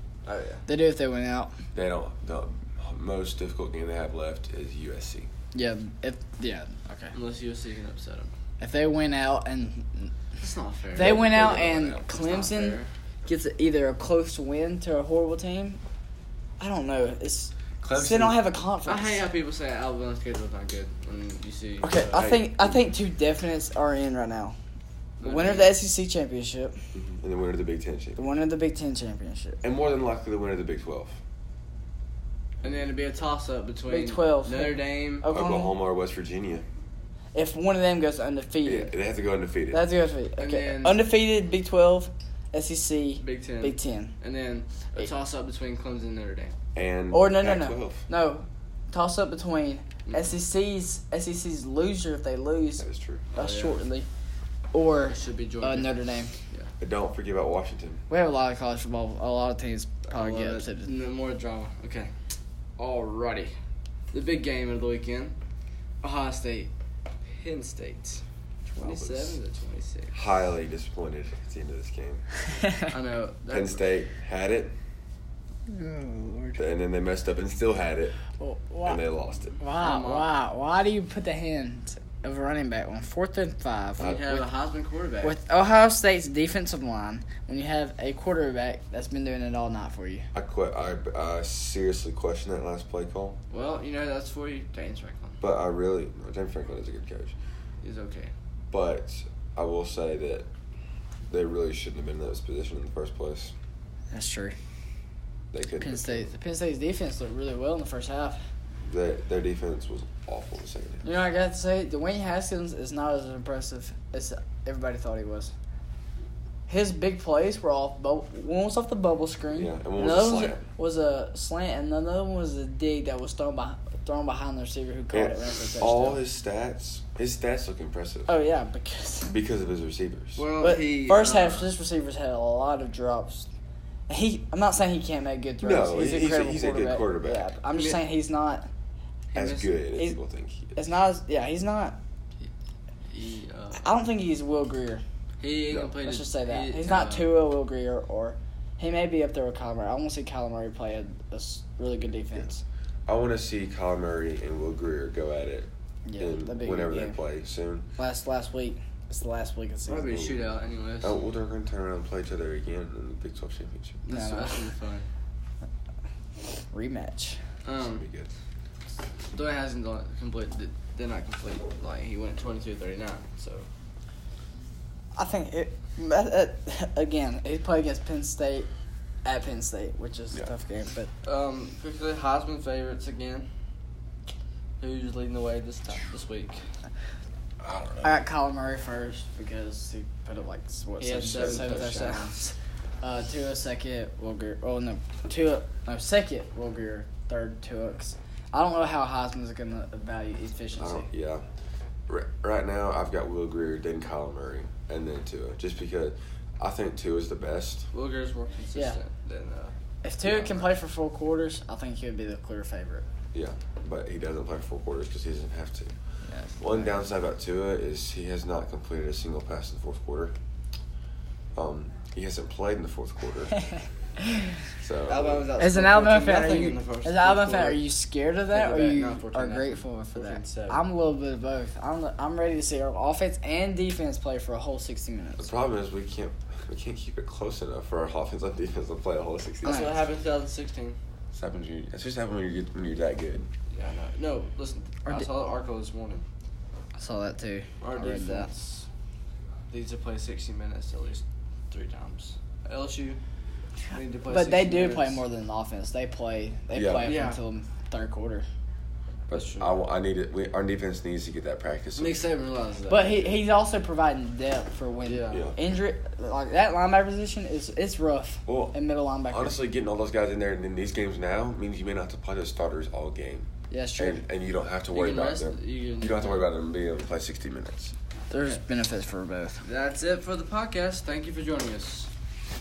Oh yeah. They do if they went out. They don't. The most difficult game they have left is USC. Yeah, if yeah, okay. Unless USC can upset them. If they went out and That's not fair. they went out They went and out. It's That's not Clemson fair. gets either a close win to a horrible team, I don't know. It's Clemson. they don't have a I conference. hate how people say Alabama's schedule is not good when you see. Okay, uh, I think I think two definites are in right now. The winner of the SEC championship, and the winner of the Big Ten the championship, winner of the Big Ten championship. and more than likely the winner of the Big Twelve. And then it'd be a toss up between Big Oh, 12. Notre Dame. Oklahoma. Oklahoma or West Virginia. If one of them goes Yeah, undefeated, they have to go undefeated. that's good for you. Okay, then- undefeated Big Twelve, SEC, Big Ten. Big Ten. And then a toss up between Clemson and Notre Dame. and Or no, no, no, Pac-12. no. Toss up between E Mm. SEC's SEC's loser if they lose That is true. uh, yeah. shortly, or It should be Georgia. uh, Notre Dame. But don't forget about Washington. We have a lot of college football. A lot of teams probably Love get it. upset. No more drama. Okay. Alrighty. The big game of the weekend. Ohio State. Penn State. Well, it's 27 to 26. Highly disappointed at the end of this game. I know. Penn State had it, and then they messed up and still had it, Well, and they why, lost it. why, Come on. why, why do you put the hand of a running back on fourth and five You Uh, have a with, Heisman quarterback. with Ohio State's defensive line when you have a quarterback that's been doing it all night for you? I quit. I, I seriously question that last play call, Well, you know, that's for you. James Franklin. but I really no, James Franklin is a good coach. He's okay. But I will say that they really shouldn't have been in that position in the first place. That's true. They couldn't. Penn have- State, the Penn State's defense looked really well in the first half. Their, their defense was awful in the second half. You know, I got to say, Dwayne Haskins is not as impressive as everybody thought he was. His big plays were off. Bu- one was off the bubble screen. Yeah, and one was a another was slant. was a slant, and another one was a dig that was thrown by thrown behind the receiver who caught it. Ran for a And touchdown. all his stats, his stats look impressive oh yeah, because because of his receivers. Well, but he, first uh, half, his receivers had a lot of drops. He, I'm not saying he can't make good No, throws. he's, he's- an he's a- incredible he's a good quarterback. Yeah, but I'm just Yeah. saying he's not. he as missed- good as he's- people think he is. It's not. As, yeah, he's not. He, uh, I don't think he's Will Greer. he ain't No. gonna play Let's the- just say that he- he's not uh, Tua, Will Greer, or he may be up there with Kyler Murray. I want to see Kyler Murray play a, a s- really good defense. I want to see Kyle Murray and Will Greer go at it Yeah, in- that'd be a whenever good they game. play soon. Last last week, it's the last week of the season. Probably a shootout, anyways. Oh, well, they're going to turn around and play each other again in the Big 12 championship. That's, No, no. that's gonna be fun. Rematch. It's Um, gonna be good. Dwayne hasn't done complete. Did, did not complete. Like he went 22 39. So I think it. that- that- again, he played against Penn State at Penn State, which is Yeah. a tough game. But um, quickly Heisman favorites again. Who's leading the way this time this week? I don't know. I got Kyler Murray first because he put up like what He had six- seven, seven touchdowns. touchdowns. Uh, Tua second, Will Greer. Oh no, Tua no second, Will Greer. Third, Tua's. I don't know how Heisman's gonna value I efficiency. don't, yeah. Right, right now, I've got Will Greer, then Kyle Murray, and then Tua. Just because I think Tua is the best. Wilger's more consistent than uh, If Tua Yeah. can play for four quarters, I think he would be the clear favorite. Yeah, but he doesn't play four quarters because he doesn't have to. Yeah. One downside about Tua is he has not completed a single pass in the fourth quarter. Um, he hasn't played in the fourth quarter, so Alabama's out. As an scored Alabama 14 fan, are nothing you in the first- as an Alabama first fan, are quarter. you scared of that, or Quarterback, you not 14, are not grateful for that? 14-7. I'm a little bit of both. I'm I'm ready to see our offense and defense play for a whole sixty The minutes. problem is we can't we can't keep it close enough for our offense and defense to play a whole sixty. That's what Alright. happened in 2016. That's happened to you. That's just happened when you're when you're that good. Yeah, I know. No, listen. Our I de- saw Arco this morning. I saw that too. Our I read that. defense needs to play 60 minutes at least three times. LSU need to play. But they 60 do play minutes. more than the offense. They play. They Yeah. play up Yeah. until the third quarter. But That's true. I, wa- I need it. We, our defense needs to get that practice. Nick Saban realizes that. But he he's also providing depth for when Yeah. Yeah. injury like that linebacker position is it's rough. Well, and middle linebacker. honestly, getting all those guys in there and in these games now means you may not have to play those starters all game. Yeah, that's true. and, and you don't have to worry can about rest- them. you You can- don't have to worry about them being able to play 60 minutes. There's benefits for both. That's it for the podcast. Thank you for joining us.